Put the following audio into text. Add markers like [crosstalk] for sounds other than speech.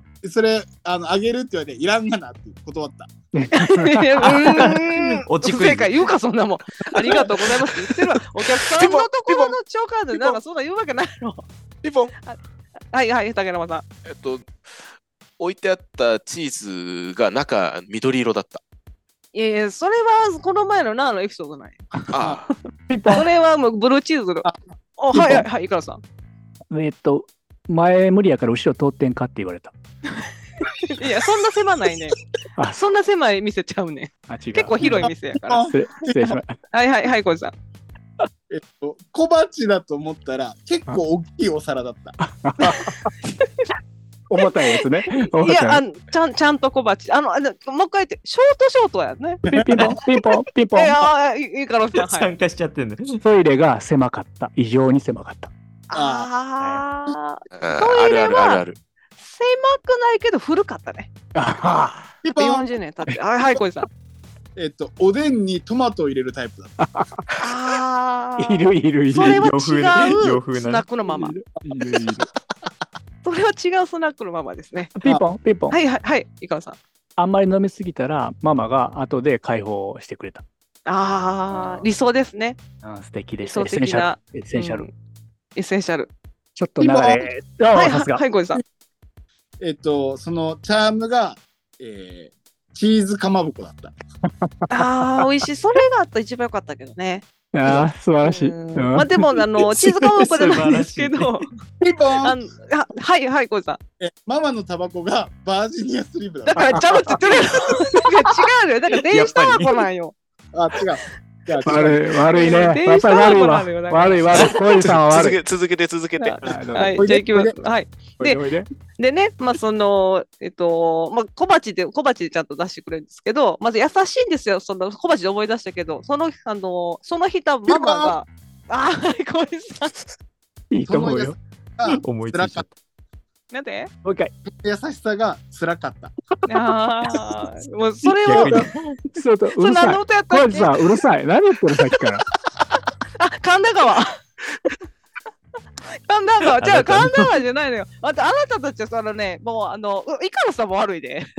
それ、あの、あげるって言われて、いらんがなって断った。うーん落ちクイズ正解言うかそんなもんありがとうございますって言ってる [laughs] わお客さんのところの超カードでなんかそんな言うわけないのピンポン。はいはい竹山さんえっと、置いてあったチーズが中、緑色だった。いやいやそれはこの前のなあのエピソードないああ、 [laughs] それはもうブルーチーズのあおはいはいはいいくらさんえっと、前無理やから後ろ通ってんかって言われた。いやそんな狭 [laughs] ないねあそんな狭い店ちゃうねんあ、違う。結構広い店やから。失礼失礼 [laughs] しました。はいはいはい、こじさん。えっと、小鉢だと思ったら、結構大きいお皿だった。重たいやつね。重いたいや、あやつ。のちゃんちゃんと小鉢。あの、あのもう一回言って、ショートショートやね。ピンピンポン、ピンポン、ピンえポン。あーいいいいからさん。はい、参加しちゃってんだ。トイレが狭かった。異常に狭かった。 [laughs] ああ、あるあるあるある。狭くないけど古かったね。あピンポン。 40年経って。はいはい、こじ [laughs] さん。えっと、おでんにトマトを入れるタイプだった。あいあ。るいるいる。それは違う洋風なスナックのままい。るいるいるそれは違うスナックのままですね。ピンポン、ピンポンは。いはいはい、いかさん。あんまり飲みすぎたら、ママが後で解放してくれた。あああー、理想ですね。あ素敵で理す。想エッセン的シャな。ル。エッセンシャうルん。エッセンシャル。ちょっと流れ。はあいさはすがい、は。い、こじさん。えっと、そのチャームが、えー、チーズかまぼこだった。ああ、美味しい。それがあったら一番良かったけどね。ああ、素晴らしい。うんうんまあでも、あの、チーズかまぼこじゃないんですけど、ピンポあンのあはいはい、こうさん。えママのタバコがバージニアスリムだだった。から、ちゃうって言ってるや [laughs] ん。違うのよ。だから、電子タバコなんよ。あ、違う。じゃあ違う悪い、悪いね。電やっ車ぱり悪いなわのよ。だから悪い、悪い。 [laughs] 小井さんは続悪い。け、続けて、続けて。あどうぞはい、じゃあ行きます。はい。おいでおいででね、まあ、その、えっと、まあ、小鉢で、小鉢でちゃんと出してくれるんですけど、まず優しいんですよ。その、小鉢で思い出したけど、その、あの、その日、たママが、ああ、 [laughs] こうさん。いいと思うよ。思いつ辛いかたっ。なん [laughs] でもう一回。た。優しさが辛かった。ああ、もう、それを逆、に。ちょっと、そうれるさ何いの。音やった小っ井けさん、うるさい。何言ってるさっ [laughs] きから。あ、神田川。 [laughs] 神田川、じゃああなたの神田川じゃないのよ。あとあなたたちはそのね、もうあの、うイカロさんも悪いで。